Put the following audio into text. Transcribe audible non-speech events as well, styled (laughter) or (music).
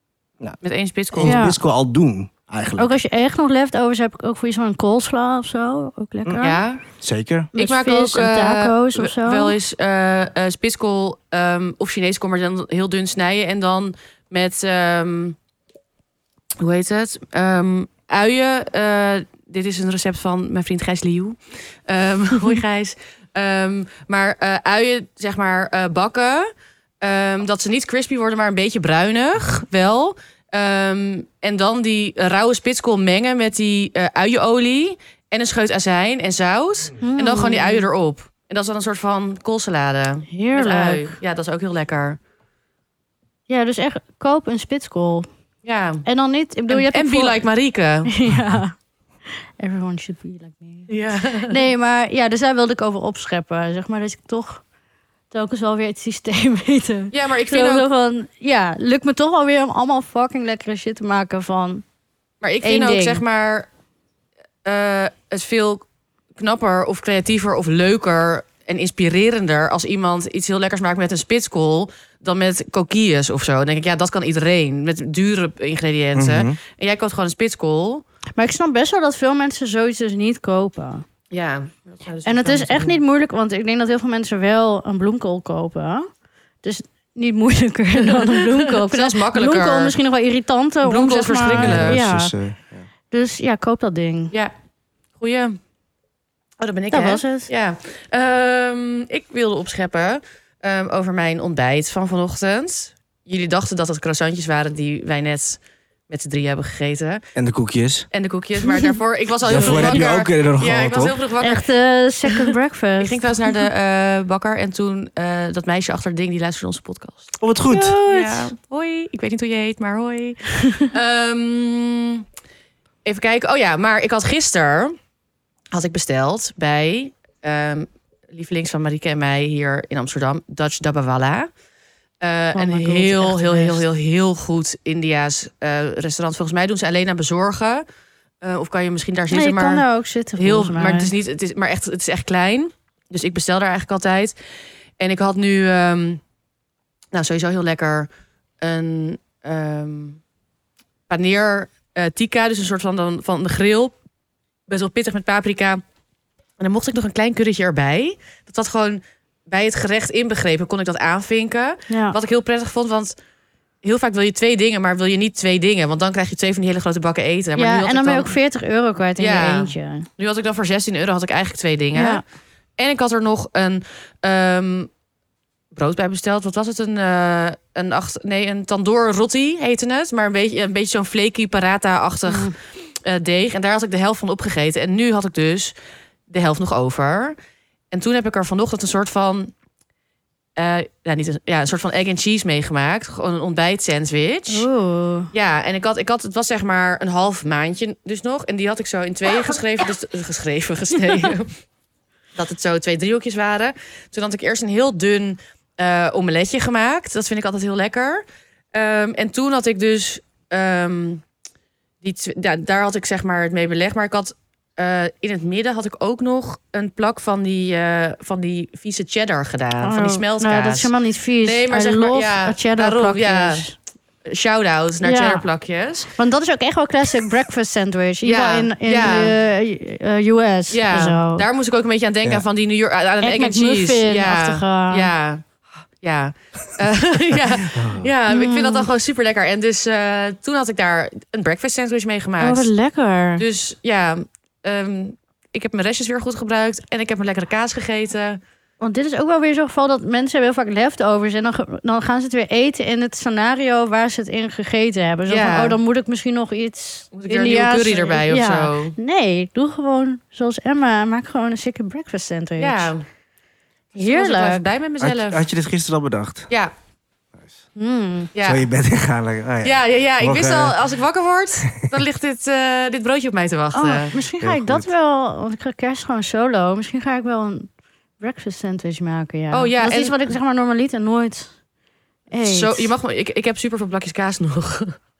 Met één spitskool. één Ja. spitskool al doen. Eigenlijk. Ook als je echt nog leftovers hebt, heb ik ook voor je zo'n coleslaw of zo. Ook lekker. ja. Zeker. Met ik maak vis ook en eh, taco's of zo. Wel eens eh eh spitskool ehm, of Chinees kom maar dan heel dun snijden en dan met ehm, hoe heet het? Ehm, uien. eh, dit is een recept van mijn vriend Gijs Liu. Ehm, (laughs) hoi Gijs. Ehm, maar eh, uien zeg maar eh, bakken. Ehm, dat ze niet crispy worden, maar een beetje bruinig wel. Ehm, en dan die rauwe spitskool mengen met die eh, uienolie en een scheut azijn en zout. Mm. En dan gewoon die uien erop. En dat is dan een soort van koolsalade. Met ui. Heerlijk. Ja, dat is ook heel lekker. Ja, dus echt koop een spitskool. Ja. En dan niet. Ik bedoel, je en hebt en ook be voor- like (laughs) Marieke. ja. Everyone should be like me. Ja. Nee, maar ja, dus daar wilde ik over opscheppen. Zeg maar dat ik toch telkens wel weer het systeem (laughs) weten. ja, maar ik Ik vind ook... van, ja, lukt me toch wel weer om allemaal fucking lekkere shit te maken van. Maar ik Eén vind ook, ding. zeg maar, eh, het veel knapper of creatiever of leuker en inspirerender als iemand iets heel lekkers maakt met een spitskool dan met coquilles of zo. Dan denk ik, ja, dat kan iedereen met dure ingrediënten. Mhm. En jij koopt gewoon een spitskool. Maar ik snap best wel dat veel mensen zoiets dus niet kopen. Ja. En het is echt niet moeilijk, want ik denk dat heel veel mensen wel een bloemkool kopen. Dus niet (laughs) moeilijker dan een bloemkool. Zelfs makkelijker. Bloemkool misschien nog wel irritanter. om, Bloemkool is zeg maar- verschrikkelijk. dus, Ja, eh, ja. dus ja, koop dat ding. Ja. Goeie. Oh, dat ben ik, Dat hè? was het. Ja, Ehm, ik wilde opscheppen ehm, over mijn ontbijt van vanochtend. Jullie dachten dat het croissantjes waren die wij net met z'n drie hebben gegeten. En de koekjes. En de koekjes, (laughs) maar daarvoor... Ik was al heel Daarvoor vroeg heb wakker. je ook eh, nog ja, gehad, ik was heel toch? vroeg wakker. Echt eh, (laughs) second breakfast. Ik ging trouwens naar de eh, bakker en toen eh, dat meisje achter het ding, die luisterde onze podcast. Oh, wat goed. Ja, hoi. Ik weet niet hoe je heet, maar hoi. (laughs) Ehm, even kijken. Oh ja, maar ik had gisteren had ik besteld bij ehm, lievelings van Marieke en mij hier in Amsterdam, Dutch Dabawala. Eh, Oh een my God, heel, echt heel, best. heel, heel, heel goed Indiaas eh, restaurant. Volgens mij doen ze alleen aan bezorgen. Eh, of kan je misschien daar Nee, zitten, je maar kan daar ook zitten. heel, volgens mij. maar het is niet, het is maar echt, het is echt klein. Dus ik bestel daar eigenlijk altijd. En ik had nu, ehm, nou sowieso heel lekker een ehm paneer eh, tikka, dus een soort van dan van de grill, best wel pittig met paprika. En dan mocht ik nog een klein currytje erbij. Dat dat gewoon bij het gerecht inbegrepen kon ik dat aanvinken. Ja. Wat ik heel prettig vond, want heel vaak wil je twee dingen, maar wil je niet twee dingen, want dan krijg je twee van die hele grote bakken eten. Maar nu ja, had en ik dan ben je ook 40 euro kwijt in Ja. je eentje. nu had ik dan voor 16 euro had ik eigenlijk twee dingen. Ja. En ik had er nog een ehm, brood bij besteld. Wat was het? Een, eh, een, acht, nee, een tandoor roti heette het. Maar een beetje, een beetje zo'n flaky paratha-achtig Mm. eh, deeg. En daar had ik de helft van opgegeten. En nu had ik dus de helft nog over. En toen heb ik er vanochtend een soort van... eh, nou, niet een, ja, een soort van egg and cheese meegemaakt. Gewoon een ontbijt sandwich. Oeh. Ja, en ik had, ik had, het was zeg maar een half maandje dus nog. En die had ik zo in tweeën geschreven. Dus, eh, (laughs) geschreven, gesneden. dat het zo twee driehoekjes waren. Toen had ik eerst een heel dun eh, omeletje gemaakt. Dat vind ik altijd heel lekker. Ehm, en toen had ik dus... ehm, die tw- ja, daar had ik zeg maar het mee belegd. Maar ik had eh, in het midden had ik ook nog een plak van die, eh, van die vieze cheddar gedaan. van die Oh, smeltkaas. Nou, dat is helemaal niet vies. Nee, maar I zeg maar, love ja, a cheddar daarom, ja. plakjes. Shout-out naar Ja. cheddar plakjes. dus. Want dat is ook echt wel classic breakfast sandwich. In ieder Ja, geval in, in ja. de eh, US en Ja, zo. daar moest ik ook een beetje aan denken Ja. van die New York aan een Egg egg and cheese. McMuffin-achtige. Ja, ja, ja. Eh, (laughs) ja, Oh. ja. Ik vind Mm. dat dan gewoon super lekker. En dus eh, toen had ik daar een breakfast sandwich mee Oh, gemaakt. wat lekker. dus ja, ehm, ik heb mijn restjes weer goed gebruikt en ik heb een lekkere kaas gegeten. Want dit is ook wel weer zo'n geval dat mensen hebben heel vaak leftovers. En dan, ge- dan gaan ze het weer eten in het scenario waar ze het in gegeten hebben. Zo Ja. van, oh, dan moet ik misschien nog iets Moet ik weer een nieuwe Indiaas- curry erbij of Ja. zo? Nee, doe gewoon zoals Emma. en Maak gewoon een sikke breakfast sandwich. Ja, Ik was ook wel Heerlijk. even blij met Had, mezelf. je- had je dit gisteren al bedacht? Ja, Mm. ja. Zo je bed ingaan. Like, oh, ja. Ja, ja, ja, ik Morgen- wist al, als ik wakker word, dan ligt dit, eh, dit broodje op mij te wachten. Oh, misschien ga Heel ik dat goed. wel, want ik ga kerst gewoon solo. Misschien ga ik wel een breakfast sandwich maken, ja. Oh, ja, Dat is en- iets wat ik zeg maar normaliter nooit eet. Zo, je mag, me- ik, ik heb super veel blakjes kaas nog.